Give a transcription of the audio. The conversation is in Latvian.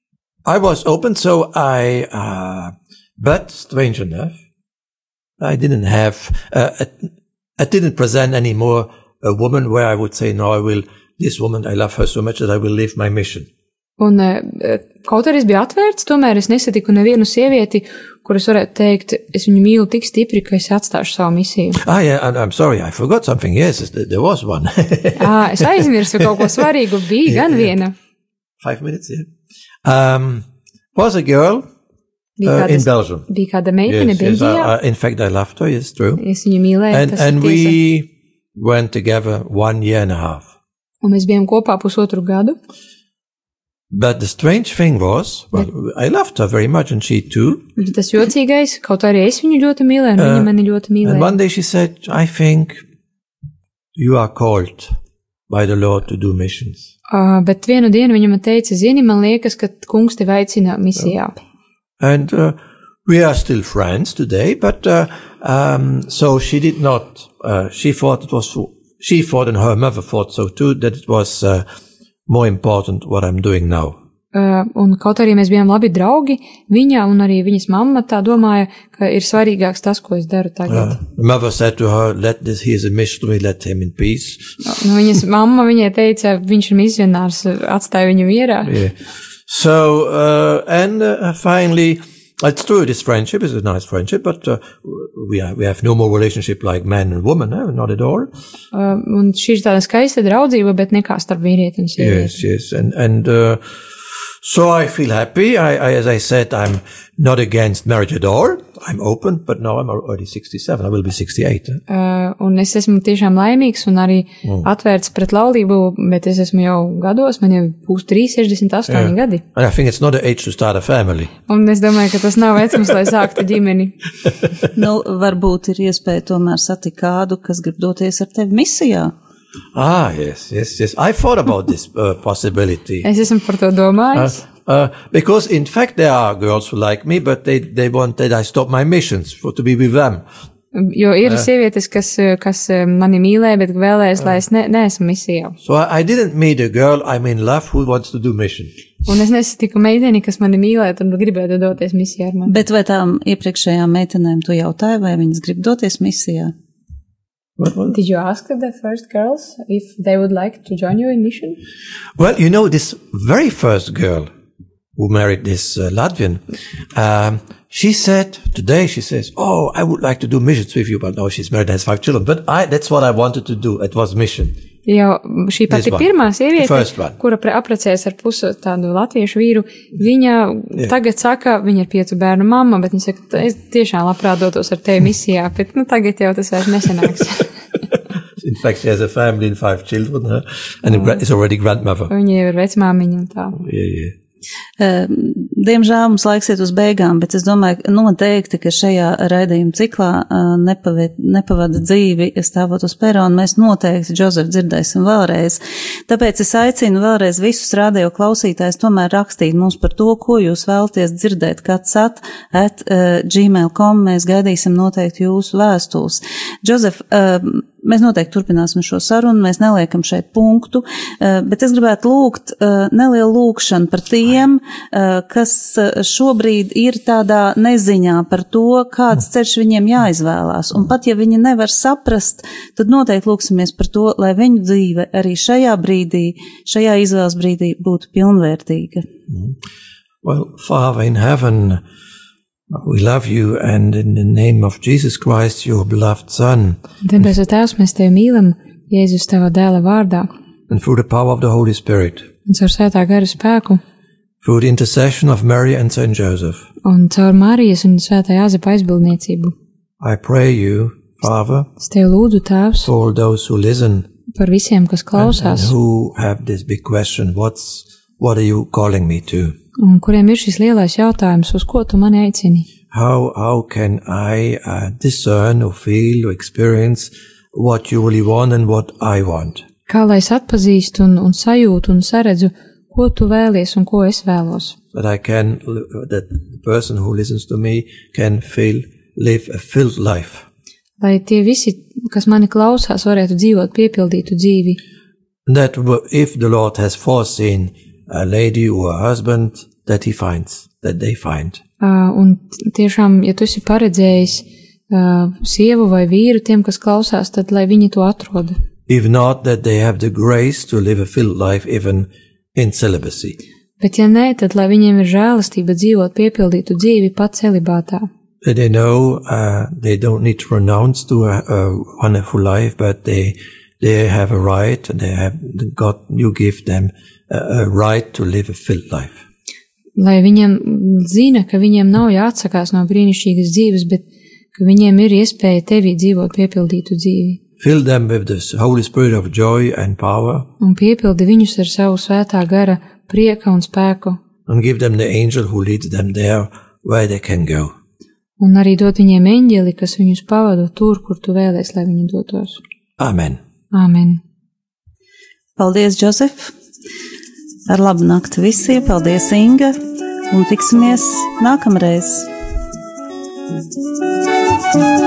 I was open. So I, uh, but strange enough, I didn't have, uh, I, I didn't present anymore a woman where I would say, no, I will, this woman, I love her so much that I will leave my mission. Un, eh, kaut arī es biju atvērts, tomēr es nesatiku nevienu sievieti, kuras varētu teikt, es viņu mīlu tik stipri, ka es atstāšu savu misiju. Ah, yeah. I'm, I'm sorry. I forgot something. Yes. th- There was one. À, es aizmirsu kaut ko svarīgu, bija gan viena. Five minutes. Yeah. Um, was a girl Bija uh, in kāda, Belgium. bija kāda meitene, Yes, yes, I, Beļģijā. I, in fact, I loved her. It's true. Es viņu mīlēju, and tas ir and tiesa. we went together one year and a half. un mēs bijām kopā pusotru gadu. But the strange thing was, well, I loved her very much, and she too. Un Tas jocīgais, kaut arī es viņu ļoti mīlēju, un viņa mani ļoti Uh, And mīlēja. one day she said, "I think you are called by the Lord to do missions." Uh, bet vienu dienu viņa man teica, zini, man liekas, ka kungs tevi aicina misijā. And uh, we are still friends today. But uh, um, so she did not. Uh, she thought it was. She thought, and her mother thought so too, that it was uh, more important what I'm doing now. Uh, un kaut arī mēs bijām labi draugi, viņa un arī viņas mamma tā domāja, ka ir svarīgāks tas, ko es daru tagad. The mother said to her, "Let this. He is a missionary. Let him in peace." Nu, viņas mamma viņai teica, viņš ir misionārs, atstāja viņu mierā. Yeah. So uh, and uh, finally, it's true. This friendship is a nice friendship, but uh, we are, we have no more relationship like man and woman. eh? Not at all. Uh, un šī ir tāda skaista draudzība, bet nekā starp vīrieti un sievieti. Yes, yes, and and uh, so I feel happy. I, I, as I said, I'm not against marriage at all. I'm open, but now I'm already 67. I will be 68. eh? Uh, un es esmu tiešām laimīgs un arī mm. atvērts pret laulību, bet es esmu jau gados, man jau būs 368 yeah. gadi. And I think it's not the age to start a family. Un es domāju, ka tas nav vecums, lai sāktu ģimeni. Nu, varbūt ir iespēja tomēr satikt kādu, kas grib doties ar tevi misijā. Ah, yes, yes, yes. I thought about this uh, possibility. Es esmu par to domājis. Uh, because in fact there are girls who like me, but they, they want that I stop my missions for to be with them. Jo ir sievietes, kas, eh, kas eh, mani mīlē, bet vēlēs, lai es ne, neesmu misijā. So I, I didn't meet a girl I'm in love who wants to do mission. Un es nesatiku meiteni, kas mani mīlētu un gribētu doties misijā ar mani. Bet vai tām iepriekšējām meitenēm tu jautāji, vai viņas grib doties misijā? Did you ask the first girls if they would like to join you in mission? Well, you know this very first girl who married this uh, Latvian. Um, she said today she says, "Oh, I would like to do missions with you," but now she's married and has five children. But I that's what I wanted to do. It was mission. Jo šī pati This one. pirmā The first sieviete, one. kura pre- apprecējās ar pusu tādu latviešu vīru, viņa yeah. tagad saka, viņa ir piecu bērnu mamma, bet viņa saka, es tiešām labprāt dotos ar tevi misijā, bet nu, tagad jau tas vairs nesanāks. In fact, she has a family and five children, huh? and a gra- is already grandmother. viņa jau ir vecmāmiņa un tā. Yeah, yeah. Eh, Diemžēl mums laiks iet uz beigām, bet es domāju, ka noteikti, ka šajā raidījuma ciklā eh, nepaved, nepavada dzīvi stāvot uz perona. Mēs noteikti Džozef dzirdēsim vēlreiz. Tāpēc es aicinu vēlreiz visus radio klausītājus tomēr rakstīt mums par to, ko jūs vēlaties dzirdēt. Kāds at, at uh, gmail.com mēs gaidīsim noteikti jūsu vēstules. Džozef, uh, Mēs noteikti turpināsim šo sarunu, mēs neliekam šeit punktu, eh, bet es gribētu lūgt eh, nelielu lūkšanu par tiem, eh, kas eh, šobrīd ir tādā neziņā par to, kāds ceļš viņiem jāizvēlās. Un pat ja viņi nevar saprast, tad noteikti lūksimies par to, lai viņu dzīve arī šajā brīdī, šajā izvēles brīdī būtu pilnvērtīga. Well, Father in heaven, we love you, and in the name of Jesus Christ, your beloved Son, Debesu Tēvs, mēs tevi mīlam, Jēzus tava dēla vārdā, and through the power of the Holy Spirit, un caur svētā gara spēku, through the intercession of Mary and Saint Joseph, un caur Marijas un svētā Jāzepa aizbildniecību. I pray you, Father, Es tevi lūdzu, Tēvs, for all those who listen par visiem, kas and, and klausās, who have this big question: What's what are you calling me to? un kuriem ir šis lielais jautājums, uz ko tu mani aicini. How how can I uh, discern or feel or experience what you really want and what I want? Kā lai es atpazīstu un, un sajūtu un saredzu, ko tu vēlies un ko es vēlos. that I can, that the person who listens to me can feel, live a filled life. Lai tie visi, kas mani klausās, varētu dzīvot piepildītu dzīvi. That w- if the Lord has foreseen a lady or a husband that he finds, that they find. Uh, un t- tiešām, ja tu esi paredzējis uh, sievu vai vīru tiem, kas klausās, tad lai viņi to atrod. If not, that they have the grace to live a filled life even in celibacy. Bet ja nē, tad lai viņiem ir žēlastība dzīvot piepildītu dzīvi pat celibātā. That they know uh, they don't need to renounce to uh, a, a wonderful life, but they they have a right, and they have God. You give them a, a right to live a filled life. Lai viņiem zina, ka viņiem nav jāatsakās no brīnišķīgas dzīves, bet ka viņiem ir iespēja tevī dzīvot piepildītu dzīvi. Fill them with the Holy Spirit of joy and power, Un piepildi viņus ar savu svētā gara prieka un spēku, and give them the angel who leads them there where they can go. un arī dod viņiem eņģeli, kas viņus pavado tur, kur tu vēlēsies, lai viņi dotos. Amen. Āmen! Paldies, Jozef! Ar labu nakti visiem! Paldies, Inga! Un tiksimies nākamreiz!